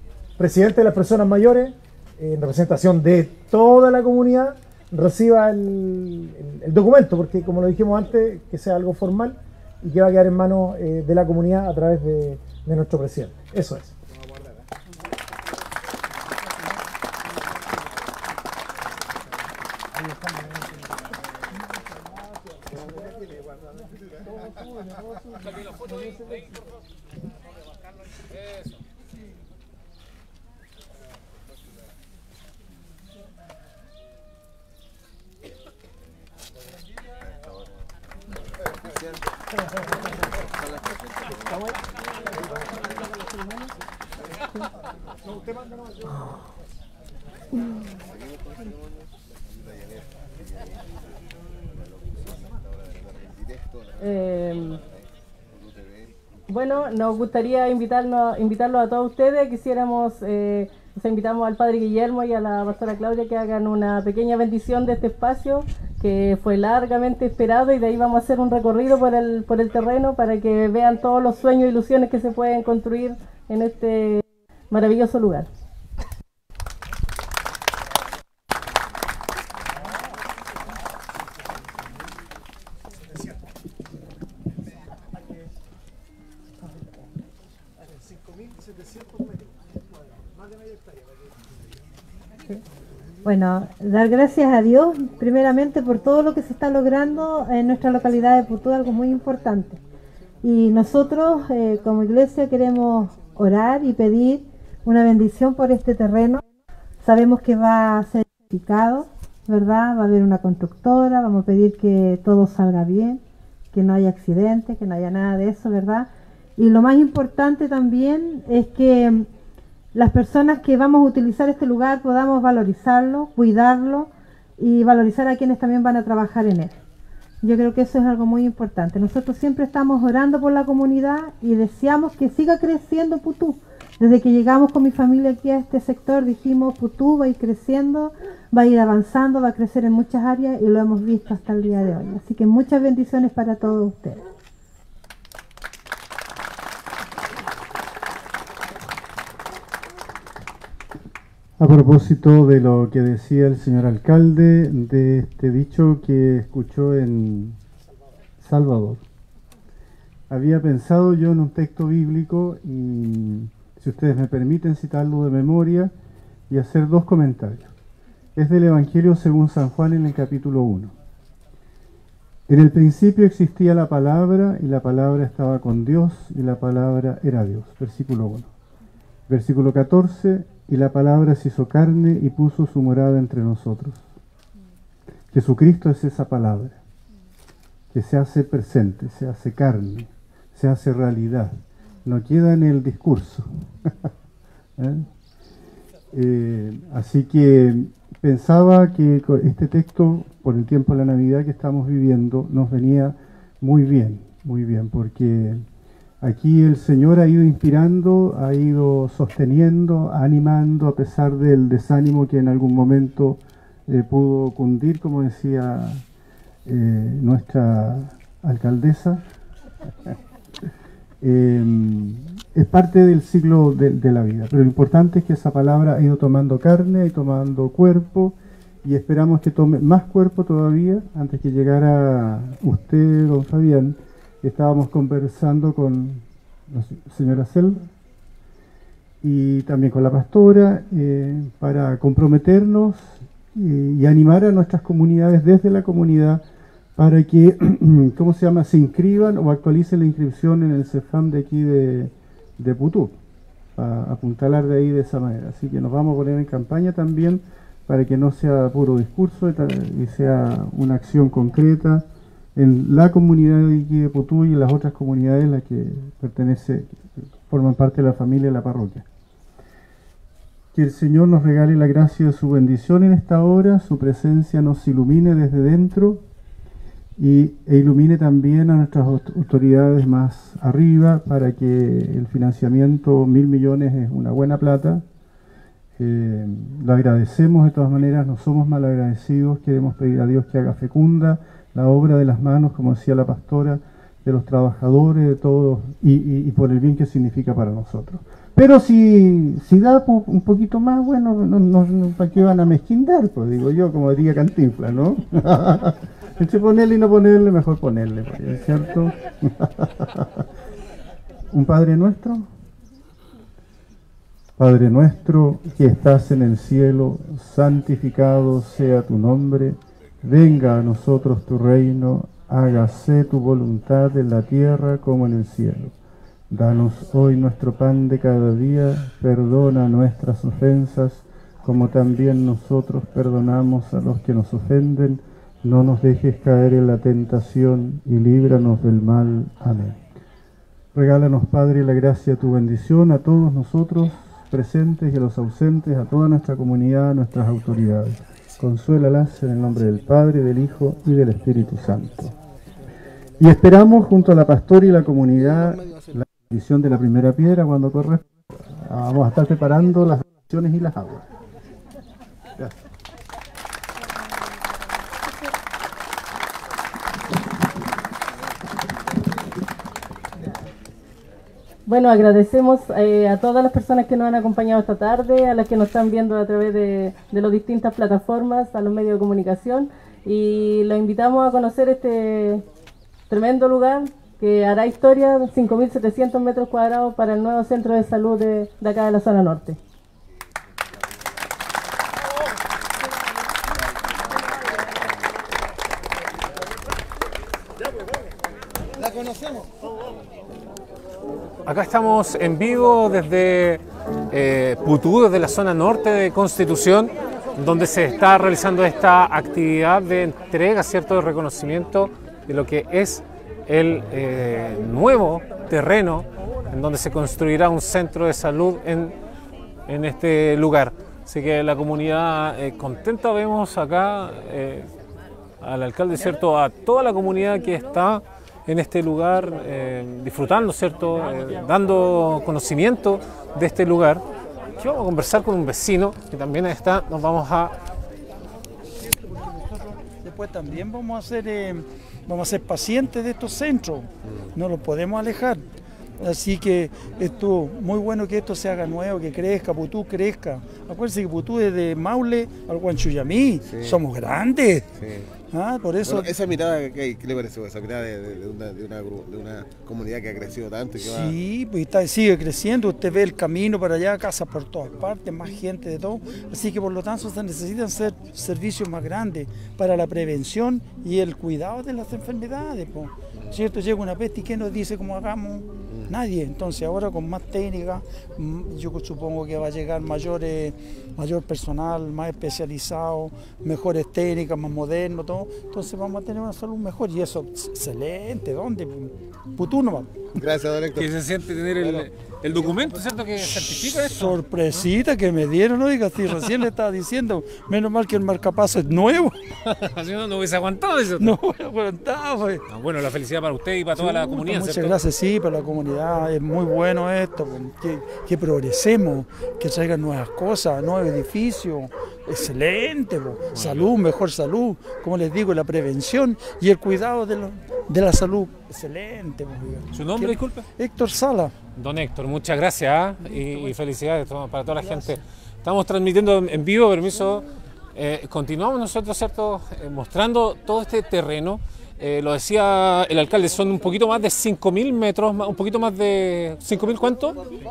presidente de las personas mayores, en representación de toda la comunidad, reciba el, documento, porque como lo dijimos antes, que sea algo formal y que va a quedar en manos de la comunidad a través de nuestro presidente. Eso es. Eh, bueno, nos gustaría invitarlos a todos ustedes. Quisiéramos, eh, nos invitamos al Padre Guillermo y a la Pastora Claudia que hagan una pequeña bendición de este espacio que fue largamente esperado y de ahí vamos a hacer un recorrido por el, por el terreno para que vean todos los sueños e ilusiones que se pueden construir en este maravilloso lugar. Bueno, dar gracias a Dios primeramente por todo lo que se está logrando en nuestra localidad de Putú, algo muy importante. Y nosotros eh, como iglesia queremos orar y pedir una bendición por este terreno. Sabemos que va a ser edificado, ¿verdad? Va a haber una constructora, vamos a pedir que todo salga bien, que no haya accidentes, que no haya nada de eso, ¿verdad? Y lo más importante también es que las personas que vamos a utilizar este lugar podamos valorizarlo, cuidarlo y valorizar a quienes también van a trabajar en él. Yo creo que eso es algo muy importante. Nosotros siempre estamos orando por la comunidad y deseamos que siga creciendo Putú. Desde que llegamos con mi familia aquí a este sector dijimos Putú va a ir creciendo, va a ir avanzando, va a crecer en muchas áreas y lo hemos visto hasta el día de hoy. Así que muchas bendiciones para todos ustedes. A propósito de lo que decía el señor alcalde, de este dicho que escuchó en Salvador. Había pensado yo en un texto bíblico y si ustedes me permiten citarlo de memoria y hacer dos comentarios. Es del Evangelio según San Juan en el capítulo 1. En el principio existía la palabra y la palabra estaba con Dios y la palabra era Dios. Versículo 1. Versículo 14 y la palabra se hizo carne y puso su morada entre nosotros. Jesucristo es esa palabra, que se hace presente, se hace carne, se hace realidad, no queda en el discurso. ¿Eh? Eh, así que pensaba que este texto, por el tiempo de la Navidad que estamos viviendo, nos venía muy bien, muy bien, porque Aquí el Señor ha ido inspirando, ha ido sosteniendo, animando a pesar del desánimo que en algún momento eh, pudo cundir, como decía nuestra alcaldesa. Em, es parte del ciclo de, la vida, pero lo importante es que esa palabra ha ido tomando carne, y tomando cuerpo, y esperamos que tome más cuerpo todavía. Antes que llegara usted, don Fabián, estábamos conversando con la señora Selva y también con la pastora eh, para comprometernos y, animar a nuestras comunidades desde la comunidad para que, ¿cómo se llama?, se inscriban o actualicen la inscripción en el CEFAM de aquí de, Putú, a apuntalar de ahí de esa manera. Así que nos vamos a poner en campaña también para que no sea puro discurso y sea una acción concreta en la comunidad de Iqui de Putú y en las otras comunidades en las que pertenece, forman parte de la familia de la parroquia. Que el Señor nos regale la gracia de su bendición en esta hora, su presencia nos ilumine desde dentro y, e ilumine también a nuestras autoridades más arriba para que el financiamiento, mil millones es una buena plata. Eh, lo agradecemos de todas maneras, no somos mal agradecidos, queremos pedir a Dios que haga fecunda la obra de las manos, como decía la pastora, de los trabajadores, de todos, y, por el bien que significa para nosotros. Pero si, si da un poquito más, bueno, no, no, ¿para qué van a mezquindar? Pues digo yo, como diría Cantinfla, ¿no? Entre ponerle y no ponerle, mejor ponerle, pues, ¿cierto? un Padre nuestro. Padre nuestro que estás en el cielo, santificado sea tu nombre Venga a nosotros tu reino, hágase tu voluntad en la tierra como en el cielo. Danos hoy nuestro pan de cada día, perdona nuestras ofensas, como también nosotros perdonamos a los que nos ofenden. No nos dejes caer en la tentación y líbranos del mal. Amén. Regálanos, Padre, la gracia, tu bendición a todos nosotros presentes y a los ausentes, a toda nuestra comunidad, a nuestras autoridades. Consuélalas en el nombre del Padre, del Hijo y del Espíritu Santo. Y esperamos junto a la pastora y la comunidad la bendición de la primera piedra cuando corre. Vamos a estar preparando las oraciones y las aguas. Gracias. Bueno, agradecemos eh, a todas las personas que nos han acompañado esta tarde, a las que nos están viendo a través de, de las distintas plataformas, a los medios de comunicación y los invitamos a conocer este tremendo lugar que hará historia, 5.700 metros cuadrados para el nuevo centro de salud de, de acá de la zona norte. Acá estamos en vivo desde eh, Putú, desde la zona norte de Constitución, donde se está realizando esta actividad de entrega, cierto, de reconocimiento de lo que es el eh, nuevo terreno en donde se construirá un centro de salud en, este lugar. Así que la comunidad eh, contenta vemos acá eh, al alcalde, cierto, a toda la comunidad que está en este lugar eh, disfrutando, cierto, Eh, dando conocimiento de este lugar. Aquí vamos a conversar con un vecino que también está, nos vamos a Después también vamos a ser, eh, vamos a ser pacientes de estos centros, no los podemos alejar. Así que esto, muy bueno que esto se haga nuevo, que crezca, Putú crezca. Acuérdense que Putú es de Maule al Guanchuyamí, somos grandes. Ah, por eso Bueno, esa mirada, ¿qué, qué le parece? Esa mirada de, una, de, una, gru- de una comunidad que ha crecido tanto y que va... Sí, pues está, sigue creciendo, usted ve el camino para allá, casas por todas partes, más gente de todo. Así que por lo tanto se necesitan ser servicios más grandes para la prevención y el cuidado de las enfermedades. po. ¿Cierto? Llega una peste y ¿qué nos dice cómo hagamos? Nadie. Entonces ahora con más técnica, mm, yo supongo que va a llegar mayores, mayor personal, más especializado, mejores técnicas, más moderno, todo. Entonces vamos a tener una salud mejor y eso, excelente. ¿Dónde? Putú nomás. Gracias, don Héctor. que se siente tener el, el documento, ¿cierto? Que certifica esto. Sorpresita que me dieron, oiga, si recién le estaba diciendo, menos mal que el marcapaso es nuevo. Así no, no hubiese aguantado eso. No aguantaba, pues. Ah, bueno, la felicidad para usted y para toda la Chuta, comunidad, Muchas ¿cierto? gracias, sí, para la comunidad. Es muy bueno esto, pues, que, que progresemos, que traigan nuevas cosas, nuevos edificios. Excelente, pues. salud, mejor salud. Como les digo, la prevención y el cuidado de, lo- de la salud. Excelente. ¿Su nombre, ¿Qué- disculpe? Héctor Sala. Don Héctor, muchas gracias ¿ah? y, y felicidades para toda la gente. Estamos transmitiendo en- vivo, permiso. Eh, continuamos nosotros, ¿cierto? Eh, mostrando todo este terreno. Eh, lo decía el alcalde, son un poquito más de 5.000 metros, un poquito más de... ¿5.000 cuánto?